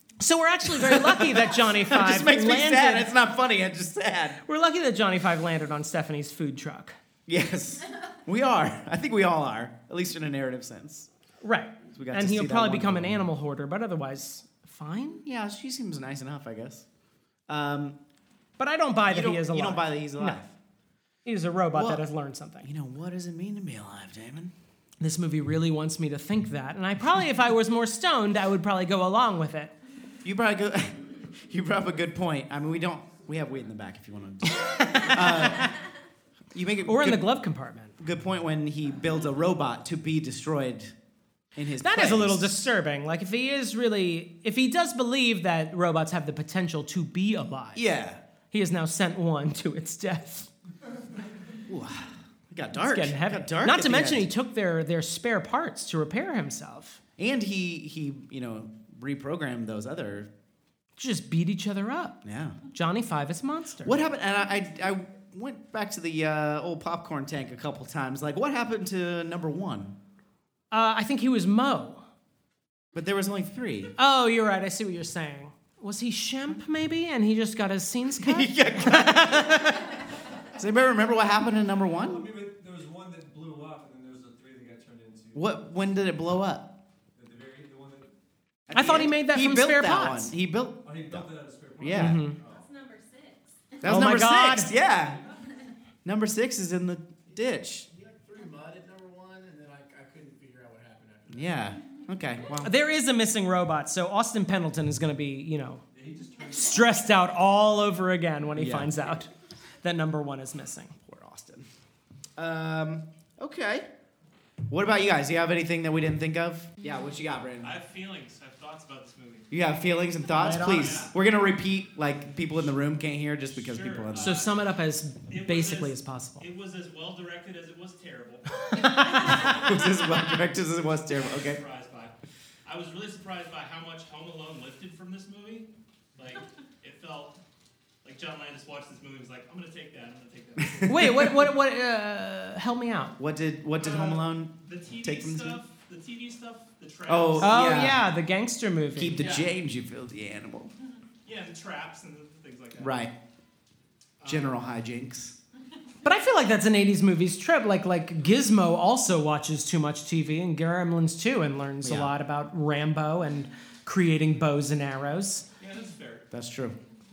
So we're actually very lucky that Johnny Five It just makes landed. me sad. It's not funny. It's just sad. We're lucky that Johnny Five landed on Stephanie's food truck. Yes, we are. I think we all are, at least in a narrative sense. Right. So we got And to see he'll that probably one become an little- animal hoarder, but otherwise, fine. Yeah, she seems nice enough, I guess. Um, But I don't buy you, that don't, he is you alive. don't buy that he's alive. He's a robot Well- that has learned something. You know, what does it mean to be alive, Damon? This movie really wants me to think that, and I probably, if I was more stoned, I would probably go along with it. You brought a good, you brought up a good point. I mean, we don't, we have weight in the back if you want to. Do uh, you make it Or in good, the glove compartment. good point when he builds a robot to be destroyed in his. That is a place. little disturbing. Like, if he is really, if he does believe that robots have the potential to be alive, Yeah, he has now sent one to its death. it got dark. Getting It heavy. Got dark. Not at to the mention, end. he took their, their spare parts to repair himself. and he he you know reprogrammed those other Just beat each other up. yeah. Johnny Five is a monster. What happened? And I, I, I went back to the uh, old popcorn tank a couple times. Like, what happened to number one? Uh, I think he was Mo. But there was only three. Oh, you're right. I see what you're saying. Was he Shemp maybe, and he just got his scenes cut? Does anybody remember what happened to number I one? mean, but there was one that blew up, and then there was the three that got turned into What? When did it blow up? the, the very the one that I thought he made that he from built spare that parts. Mm-hmm. One. He built. oh, he built that out of spare parts. Yeah. That's number six. That was Oh my number God. six. Yeah. Number six is in the ditch. He like threw mud at number one, and then I, I couldn't figure out what happened after Yeah. Okay. Well. There is a missing robot, so Austin Pendleton is going to be, you know, stressed out all over again when he Yeah. finds out that number one is missing. Poor Austin. Um. Okay. What about you guys? Do you have anything that we didn't think of? Yeah. What you got, Brandon? I have feelings, I have thoughts about this movie. You have feelings and thoughts, Right on. please. We're gonna repeat like people in the room can't hear just because Sure. people in So sum it up as It was basically as possible. It was as well directed as it was terrible. was as well directed as it was terrible. Okay. surprised by. I was really surprised by how much Home Alone lifted from this movie. Like it felt like John Landis watched this movie and was like, I'm gonna take that. I'm gonna take that. Wait, what? What? What? Uh, help me out. What did what did Home Alone? The TV Take from this stuff. The TV stuff. The traps. Oh. Oh Yeah. yeah, the gangster movie. Keep the Yeah. change, you filthy animal. Yeah, the traps and the things like that. Right. Um, General hijinks. but I feel like that's an '80s movies trip. Like like Gizmo also watches too much TV and Gremlins too, and learns a Yeah. lot about Rambo and creating bows and arrows. Yeah, that's fair. That's true.